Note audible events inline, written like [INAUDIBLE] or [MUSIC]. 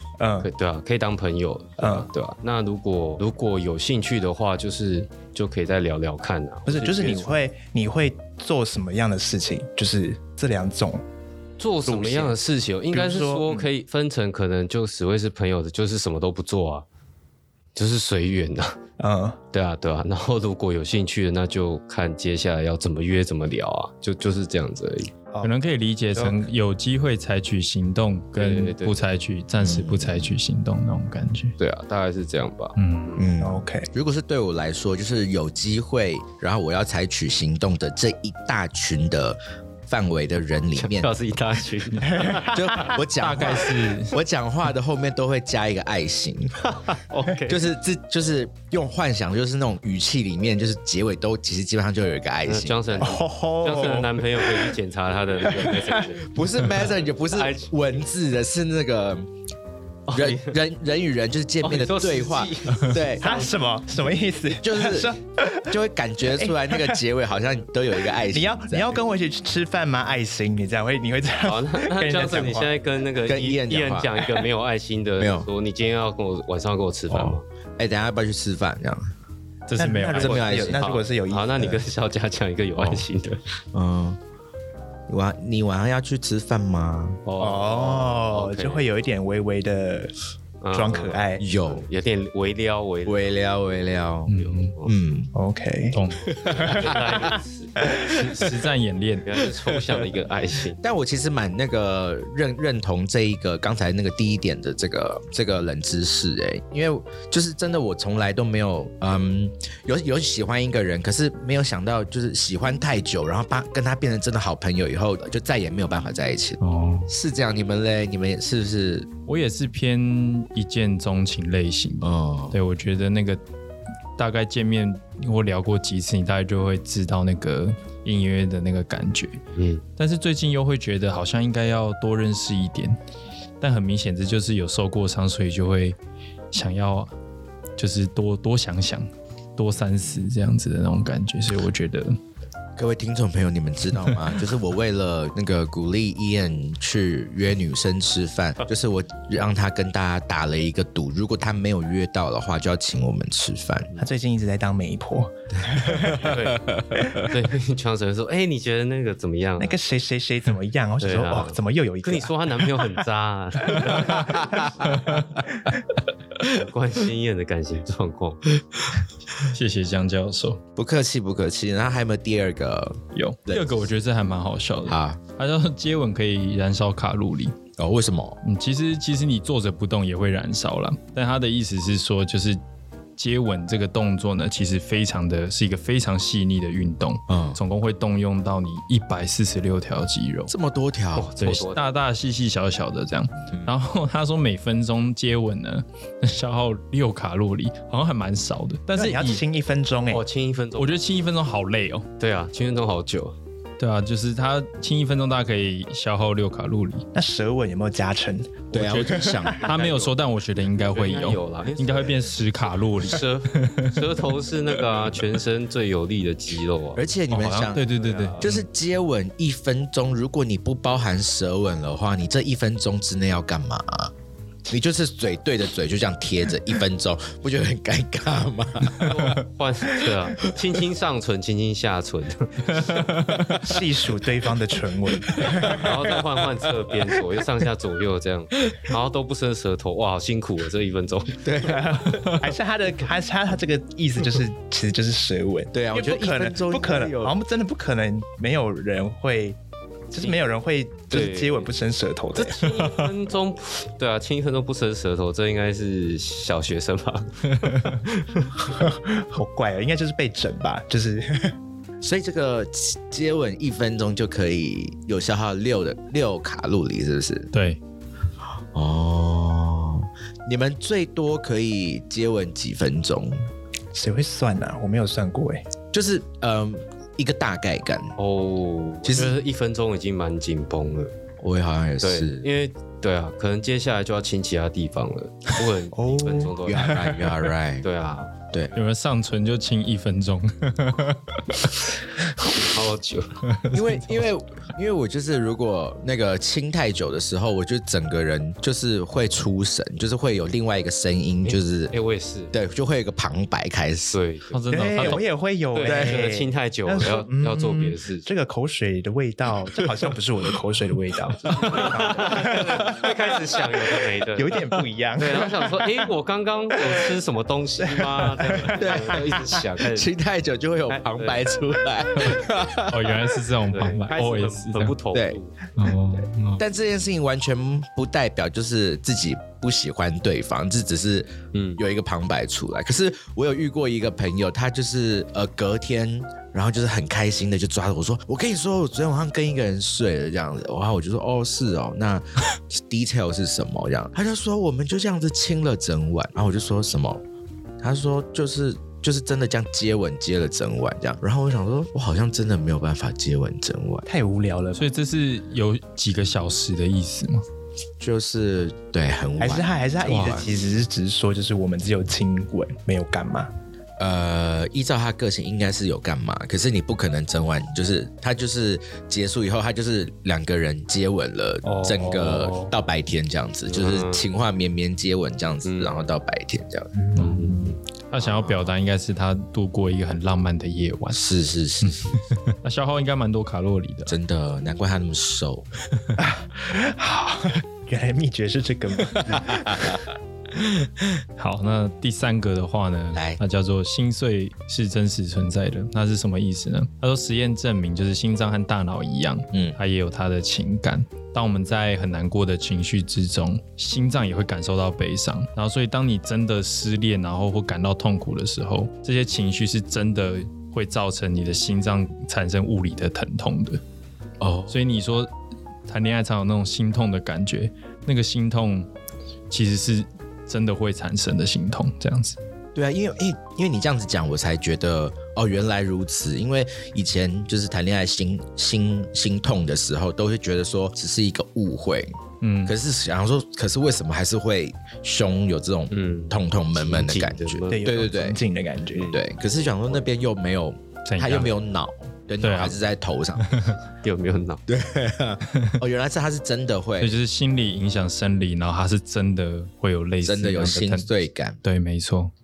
嗯可对啊，可以当朋友，嗯嗯，对啊。那如果如果有兴趣的话，就是就可以再聊聊看啊。不是，就是觉得你会你会做什么样的事情？就是这两种，做什么样的事情，应该是说可以分成，可能就只会是朋友的，就是什么都不做啊，就是随缘啊。 [LAUGHS] 嗯对啊，对啊。然后如果有兴趣的，那就看接下来要怎么约、怎么聊啊，就就是这样子而已。哦可能可以理解成有机会采取行动，对跟对对嗯不采取暂时不采取行动那种感觉。对啊，大概是这样吧。嗯，嗯， ，OK，如果是对我来说，就是有机会，然后我要采取行动的这一大群的范围的人里 [LAUGHS] 面，要是一大群，就我讲大话概是我讲话的后面都会加一个爱心，OK，就是这就是用幻想，就是那种语气里面，就是结尾都其实基本上就有一个爱 [LAUGHS] 那心，江神，哦江神的吼，男朋友可以去检查他的那个 messenger 不是 message，不是爱心文字的，是那个人人人与人就是见面的哦你说对话实际， [LAUGHS] 对，他什么什么意思？[LAUGHS] 就是说就会感觉出来那个结尾好像都有一个爱心在。哎你要你要跟我一起去吃饭吗？爱心，你这样会你会这样？[LAUGHS] 好，那跟那人家江讲神，你话现在跟那个跟伊伊恩伊讲恩话讲一个没有爱心的，没有说你今天要跟我晚上要跟我吃饭吗？哎，等一下要不要去吃饭？这样，这那是没有 [LAUGHS] 那啊爱如真果没有爱是有心那如果是有意思的，好，那你跟小贾讲一个有爱心的嗯，你晚你晚上要去吃饭吗？哦， OK 就会有一点微微的装可爱。有，有点微撩微撩。微聊微聊，嗯，嗯， OK，懂，哦原实实战 [LAUGHS] 演练。来是抽象的一个 [LAUGHS]。爱心但我其实蛮那个认认同这一个刚才那个第一点的这个这个冷知识哎、因为就是真的我从来都没有嗯有有喜欢一个人，可是没有想到就是喜欢太久，然后把跟他变成真的好朋友以后，就再也没有办法在一起了。哦，是这样，你们嘞？你们是不是？我也是偏一见钟情类型吧。哦，对，我觉得那个大概见面或聊过几次，你大概就会知道那个隐隐约约的那个感觉。嗯，但是最近又会觉得好像应该要多认识一点，但很明显这就是有受过伤，所以就会想要就是多多想想。多三思这样子的那种感觉，所以我觉得各位听众朋友，你们知道 [LAUGHS] 吗？就是我为了那个鼓励 Ian 去约女生吃饭，就是我让他跟大家打了一个赌，如果他没有约到的话，就要请我们吃饭。他最近一直在当媒婆，对，对，强神说，哎、你觉得那个怎么样？那个谁谁谁怎么样？我想说，对啊哦，怎么又有一个？跟你，说，她男朋友很渣、啊，关心燕的感情状况。谢谢江教授。不客气，不客气。然后还有没有第二个有第二个，我觉得这还蛮好笑的。啊？他说接吻可以燃烧卡路里，哦，为什么？嗯，其实其实你坐着不动也会燃烧啦，但他的意思是说，就是接吻这个动作呢，其实非常的是一个非常细腻的运动，嗯，总共会动用到你一百四十六条肌肉。哦这么多条，对么多，的大大细细小小的这样，然后他说每分钟接吻呢消耗六卡路里，好像还蛮少的。但但是是你要以亲一分钟哎哦，，亲一分钟，我觉得亲一分钟好累哦。对啊，亲一分钟好久。对啊，就是他亲一分钟大概可以消耗六卡路里，那舌吻有没有加成？对啊，我就 [LAUGHS] 想，他没有说，但我觉得应该会应该有啦因为应该会变十卡路里。舌 [LAUGHS] 舌头是那个啊、全身最有力的肌肉啊。而且你们哦好像想，啊对对对对，就是接吻一分钟，如果你不包含舌吻的话，你这一分钟之内要干嘛、你就是嘴对着嘴就这样贴着一分钟，不觉得很尴尬吗？换对啊，轻轻上唇，轻轻下 [LAUGHS] 唇，细数对方的唇纹，然后再换换侧边，左右上下左右这样，然后都不伸舌头，哇，好辛苦啊！这一分钟，啊还是他的，还是他他这个意思就是，其实就是舌吻。对因啊，我为觉得不一可能分钟不可应该能，有好像真的不可能，没有人会，就是没有人会就是对接吻不伸舌头的。亲一分钟，对啊，亲一分钟不伸舌头，这应该是小学生 [LAUGHS] 吧？ [LAUGHS] 好怪哦，应该就是被整吧，就是所以这个接吻一分钟就可以有消耗六的六卡路里，是不是？对，哦，你们最多可以接吻几分钟？谁会算呢、啊？我没有算过哎，就是嗯、一个大概感。哦，其实我觉得一分钟已经蛮紧绷了，我也好像也对，是，因为对啊，可能接下来就要亲其他地方了，不能哦一分钟都 [LAUGHS] ，You 要。 [LAUGHS] are right，You are right。对啊，对，有人上唇就亲一分钟， [LAUGHS] 好久， [LAUGHS] 因为因为因为我就是如果那个亲太久的时候，我就整个人就是会出神，就是会有另外一个声音，就是、哎、我也是，对，就会有一个旁白开始。对哦，真的哦，他对，懂我也会有对，欸可能亲太久了，但是嗯要要做嗯别的事情，这个口水的味道，这好像不是我的口水的味 [LAUGHS] 道，会开始想有的没的，有一点不一样。对，然后想说，哎、我刚刚有吃什么东西 [LAUGHS] 吗？对，就一直想，开始亲太久就会有旁白出来，哦，原来是这种哦对旁白开始，O 很 S 很不投对入，哦，哦但这件事情完全不代表就是自己不喜欢对方，这只是嗯嗯有一个旁白出来。可是我有遇过一个朋友，他就是呃隔天，然后就是很开心的就抓着我说：“我跟你说，我昨天晚上跟一个人睡了这样子。”然后我就说：“哦，是哦，那 detail 是什么？”这样他就说：“我们就这样子亲了整晚。”然后我就说什么？他说就是就是真的这样接吻接了整晚这样。然后我想说，我好像真的没有办法接吻整晚，太无聊了吧，所以这是有几个小时的意思吗？就是对很晚还。是他还是他意哇思其实是只是说，就是我们只有亲吻，没有干嘛。呃，依照他个性应该是有干嘛，可是你不可能整晚就是他就是结束以后，他就是两个人接吻了，哦整个到白天这样子，就是情话绵绵接吻这样子，嗯然后到白天这样子。他想要表达应该是他度过一个很浪漫的夜晚，是是是，那消耗应该蛮多卡路里的。真的，难怪他那么瘦。原来秘诀是这 [LAUGHS] 个吗？好，那第三个的话呢，来它叫做心碎是真实存在的，那是什么意思呢？他说实验证明，就是心脏和大脑一样，嗯它也有它的情感。当我们在很难过的情绪之中，心脏也会感受到悲伤。然后，所以当你真的失恋，然后或感到痛苦的时候，这些情绪是真的会造成你的心脏产生物理的疼痛的。哦，所以你说谈恋爱常有那种心痛的感觉，那个心痛其实是真的会产生的心痛，这样子。对啊，因为因为因为你这样子讲，我才觉得哦，原来如此。因为以前就是谈恋爱心心心痛的时候，都会觉得说只是一个误会，嗯，可是想说，可是为什么还是会胸有这种嗯痛痛闷闷的感觉？紧紧的闷对对有对种对亲近的感觉。对，可是想说那边又没有，怎他样又没有脑，对，对啊脑还是在头 [LAUGHS] 上。有没有脑？对，哦，原来是他是真的所以会，就是心理影响生理，然后它是真的会有类似真的有那样心疼碎感对，没错。